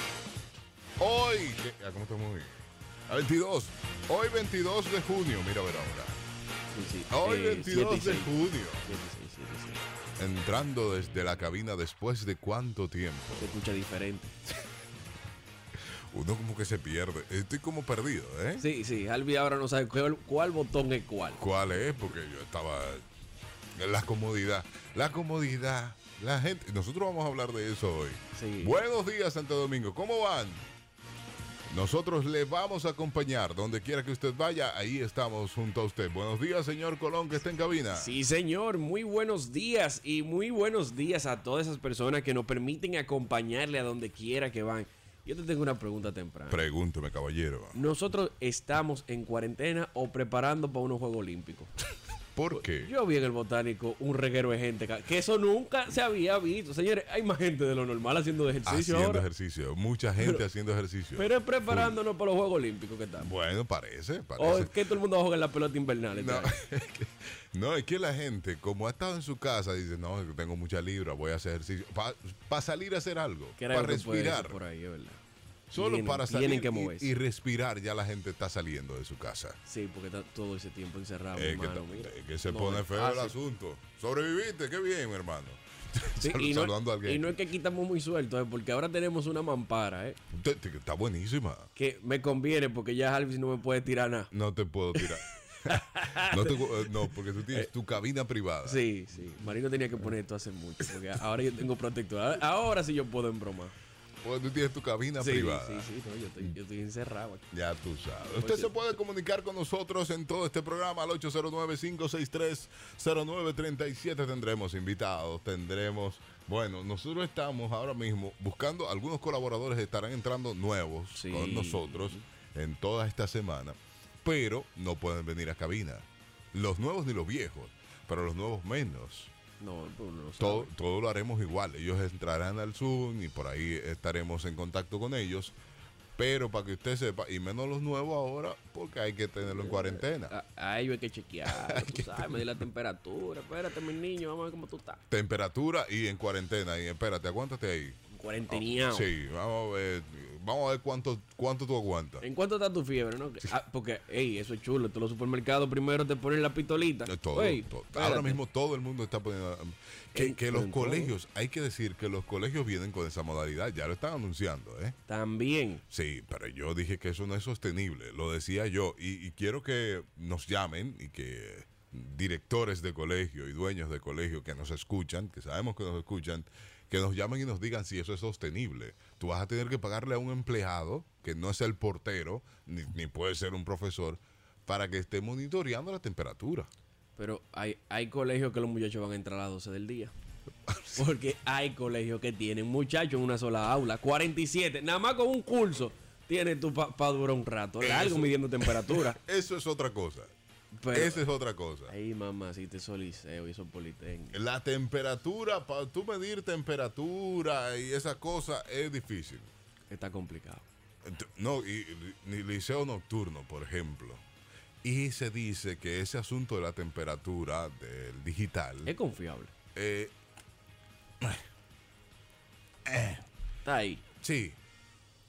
Hoy. ¿qué? ¿A ¿Cómo estamos hoy? A 22. Hoy 22 de junio. Mira, a ver ahora. Sí, sí. Ah, Hoy Eh, 22 siete de y seis. junio. Siete y seis, siete y seis. Entrando desde la cabina después de cuánto tiempo. Se escucha diferente. Uno como que se pierde. Estoy como perdido, ¿eh? Sí, sí, Albi ahora no sabe cuál, cuál botón es cuál. ¿Cuál es? Porque yo estaba en la comodidad. La comodidad. La gente. Nosotros vamos a hablar de eso hoy. Sí. Buenos días, Santo Domingo. ¿Cómo van? Nosotros le vamos a acompañar donde quiera que usted vaya. Ahí estamos junto a usted. Buenos días, señor Colón, que está en cabina. Sí, señor, muy buenos días y muy buenos días a todas esas personas que nos permiten acompañarle a donde quiera que van. Yo te tengo una pregunta temprana. Pregúnteme, caballero. ¿Nosotros estamos en cuarentena o preparando para unos Juegos Olímpicos? ¿Por qué? Yo vi en el botánico un reguero de gente ca- que eso nunca se había visto. Señores, hay más gente de lo normal haciendo ejercicio Haciendo ahora. ejercicio. Mucha gente haciendo ejercicio. Pero es preparándonos para los Juegos Olímpicos que estamos. Bueno, parece, O parece. es que todo el mundo va a jugar la pelota invernal. este No, año. es que- no, es que la gente, como ha estado en su casa, dice, no, es que tengo mucha libra, voy a hacer ejercicio. Para salir a hacer algo, Que era para lo que puede respirar. ser por ahí, es ¿verdad? Solo Tienen- para salir tienen que y- moverse. y, respirar, ya la gente está saliendo de su casa. Sí, porque está todo ese tiempo encerrado, Eh, que, hermano. ta- Ah, mira. eh, que se No pone es feo el fácil. asunto. Sobreviviste, qué bien, hermano. Sí, Sal- y, no, saludando a alguien. y no es que aquí estamos muy sueltos, eh, porque ahora tenemos una mampara, ¿eh? Te- te- Está buenísima. Que me conviene porque ya Alvis no me puede tirar nada. No te puedo tirar. no, te cu- eh, no, porque tú tienes tu cabina privada. Sí, sí. Marino tenía que poner esto hace mucho, porque ahora yo tengo protector. Ahora- Ahora sí yo puedo embromar. Porque tú tienes tu cabina Sí, privada. sí, sí, no, yo estoy, yo estoy encerrado aquí. Ya tú sabes. Usted se cierto. puede comunicar con nosotros en todo este programa al 809-563-0937. Tendremos invitados, tendremos... Bueno, nosotros estamos ahora mismo buscando, algunos colaboradores estarán entrando nuevos Sí. con nosotros en toda esta semana, pero no pueden venir a cabina. Los nuevos ni los viejos, pero los nuevos menos. No, pues uno no sabe. Todo, todo lo haremos igual. Ellos entrarán al Zoom y por ahí estaremos en contacto con ellos. Pero para que usted sepa, y menos los nuevos ahora, porque hay que tenerlo en cuarentena. A, a ellos hay que chequear, tú sabes, medir la temperatura. Espérate, mi niño, vamos a ver cómo tú estás. Temperatura y en cuarentena. Y espérate, aguántate ahí. Cuarenteniao. Ah, Sí, vamos a ver, vamos a ver cuánto, cuánto tú aguantas. ¿En cuánto está tu fiebre? No? Ah, porque, ey, eso es chulo. Todos los supermercados primero te ponen la pistolita. Eh, todo, Ey, todo. espérate. Ahora mismo todo el mundo está poniendo... um, Que, En- que los en todo. colegios, hay que decir que los colegios vienen con esa modalidad, ya lo están anunciando, ¿eh? También. Sí, pero yo dije que eso no es sostenible, lo decía yo, y, y quiero que nos llamen y que directores de colegio y dueños de colegio que nos escuchan, que sabemos que nos escuchan, que nos llamen y nos digan si eso es sostenible. Tú vas a tener que pagarle a un empleado, que no es el portero, ni, ni puede ser un profesor, para que esté monitoreando la temperatura. Pero hay, hay colegios que los muchachos van a entrar a las 12 del día. Porque hay colegios que tienen muchachos en una sola aula. 47. Nada más con un curso. Tienes tú para durar un rato. Largo Eso. midiendo temperatura. Eso es otra cosa. Pero- Esa es otra cosa. Ay, mamá, si te soliceo y eso politécnico. La temperatura, para tú medir temperatura y esa cosa es difícil. Está complicado. Ent- No, y, y- ni liceo nocturno, por ejemplo. Y se dice que ese asunto de la temperatura del digital Es confiable. eh, Está ahí. Sí.